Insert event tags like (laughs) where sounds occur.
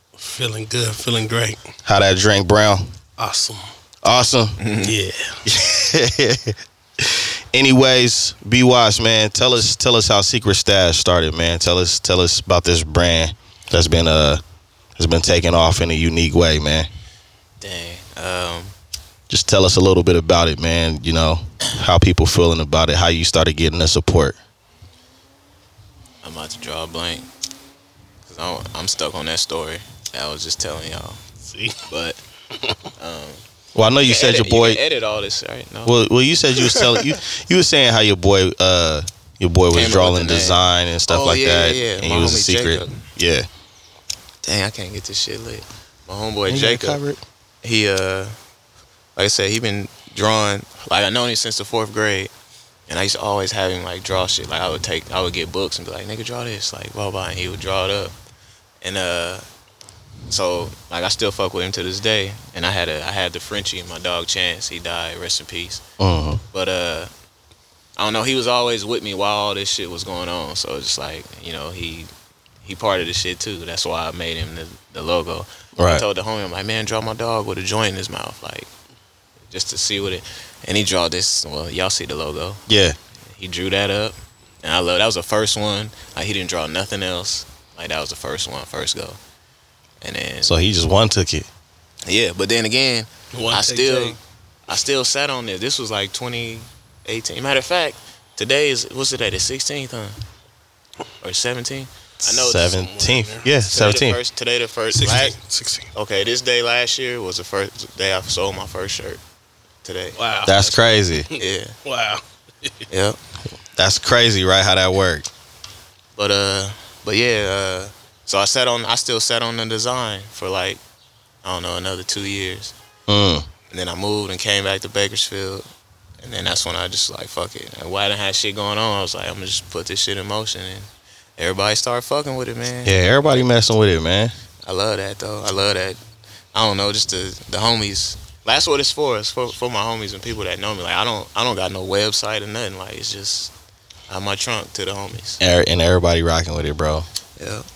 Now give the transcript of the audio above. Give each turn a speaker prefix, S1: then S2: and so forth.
S1: Feeling good, feeling great.
S2: How that drink, Brown?
S1: Awesome.
S2: Awesome.
S1: Yeah.
S2: Anyways, B Watts, man, tell us tell us how Secret Stash started, man. Tell us tell us about this brand that's been uh has been taking off in a unique way, man.
S3: Dang. Um,
S2: just tell us a little bit about it, man. You know, how people feeling about it, how you started getting the support.
S3: I'm about to draw a blank. Cause I'm, I'm stuck on that story that I was just telling y'all.
S1: See?
S3: But
S2: Well, I know you said
S3: edit,
S2: your boy.
S3: you can edit all this, right? No.
S2: well, well, you said you was telling you you was saying how your boy uh your boy
S3: Came
S2: was
S3: up with the
S2: drawing
S3: name.
S2: design and stuff
S3: Oh,
S2: like
S3: yeah,
S2: that,
S3: yeah, yeah.
S2: and
S3: My
S2: he was a
S3: homie
S2: secret.
S3: Jacob.
S2: Yeah,
S3: Dang, I can't get this shit lit. My homeboy Jacob, he uh, like I said, he been drawing. Like I known him since the fourth grade, and I used to always have him like draw shit. Like I would take, I would get books and be like, "Nigga, draw this," like blah blah, and he would draw it up. And uh, so like I still fuck with him to this day. And I had a, I had the Frenchie, my dog Chance. He died. Rest in peace.
S2: Uh-huh.
S3: But uh I don't know, he was always with me while all this shit was going on. So it's just like, you know, he he part of the shit too. That's why I made him the, the logo. I
S2: right.
S3: told the homie, I'm like, man, draw my dog with a joint in his mouth, like just to see what it and he draw this well, y'all see the logo.
S2: Yeah,
S3: He drew that up. And I love that was the first one. Like he didn't draw nothing else. Like that was the first one, first go. And then
S2: so he just one took it.
S3: yeah, but then again,
S1: One
S3: I
S1: take,
S3: still,
S1: take.
S3: I still sat on this. This was like 2018. Matter of fact, today is what's today? The 16th, huh? Or 17th? I know this-
S2: seventeenth.
S1: somewhere in
S2: Yeah,
S3: today the
S2: seventeenth.
S3: first- Today the first.
S1: 16.
S3: Black.
S1: 16.
S3: Okay, this day last year was the first day I sold my first shirt. Today.
S1: Wow.
S2: That's crazy.
S3: (laughs) Yeah.
S1: wow.
S3: Yep.
S2: That's crazy, right? How that worked.
S3: But uh, but yeah, uh, so I sat on. I still sat on the design for like, I don't know, another two years.
S2: Mm.
S3: And then I moved and came back to Bakersfield. And then that's when I just like, fuck it. And while I didn't have shit going on, I was like, I'm gonna just put this shit in motion. And everybody started fucking with it, man.
S2: Yeah, everybody messing with it, man.
S3: I love that, though. I love that. I don't know, just the, the homies. That's what it's for. It's for, for my homies and people that know me. Like I don't I don't got no website or nothing. Like it's just out my trunk to the homies.
S2: Er- And everybody rocking with it, bro.
S3: Yeah.